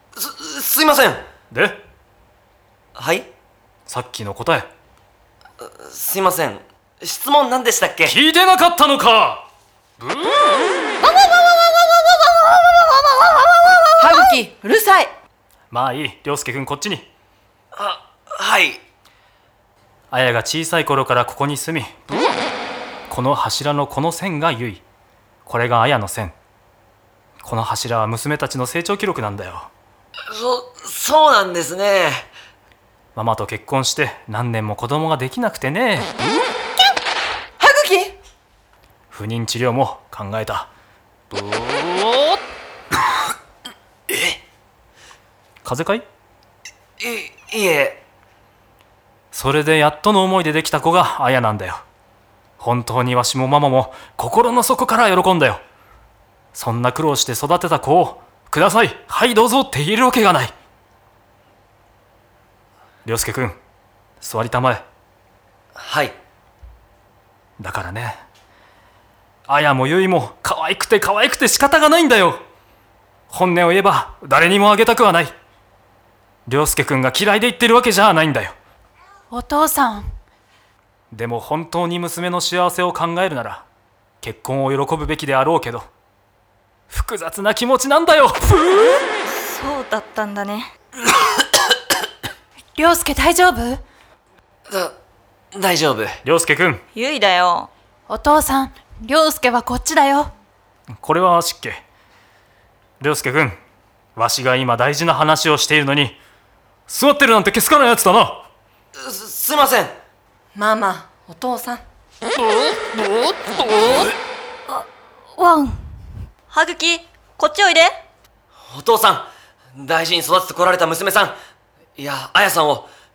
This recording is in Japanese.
す、すいません。で？はい？さっきの答え。すいません。質問何でしたっけ？聞いてなかったのか歯茎うるさい。まあいい。涼介君こっちに。あ、はい。綾が小さい頃からここに住みこの柱のこの線がゆい。これが綾の線。この柱は娘たちの成長記録なんだよ。そ、そうなんですね。ママと結婚して何年も子供ができなくてね。歯茎。不妊治療も考えた風邪かい？いいえ。それでやっとの思いでできた子があやなんだよ。本当にわしもママも心の底から喜んだよ。そんな苦労して育てた子をください。はいどうぞって言えるわけがない。涼介くん座りたまえ。はい。だからねあやもゆいも可愛くて可愛くて仕方がないんだよ。本音を言えば誰にもあげたくはない涼介くんが嫌いで言ってるわけじゃないんだよ。お父さん。でも本当に娘の幸せを考えるなら結婚を喜ぶべきであろうけど複雑な気持ちなんだよ。そうだったんだね。涼介大丈夫？だ大丈夫。涼介くんゆいだよ。お父さん涼介はこっちだよ。これは湿気涼介くんわしが今大事な話をしているのに座ってるなんて気づかないやつだな。すすいません。ママお父さん。ワン。歯茎こっちおいで。お父さん大事に育ててこられた娘さん。いやあやさんを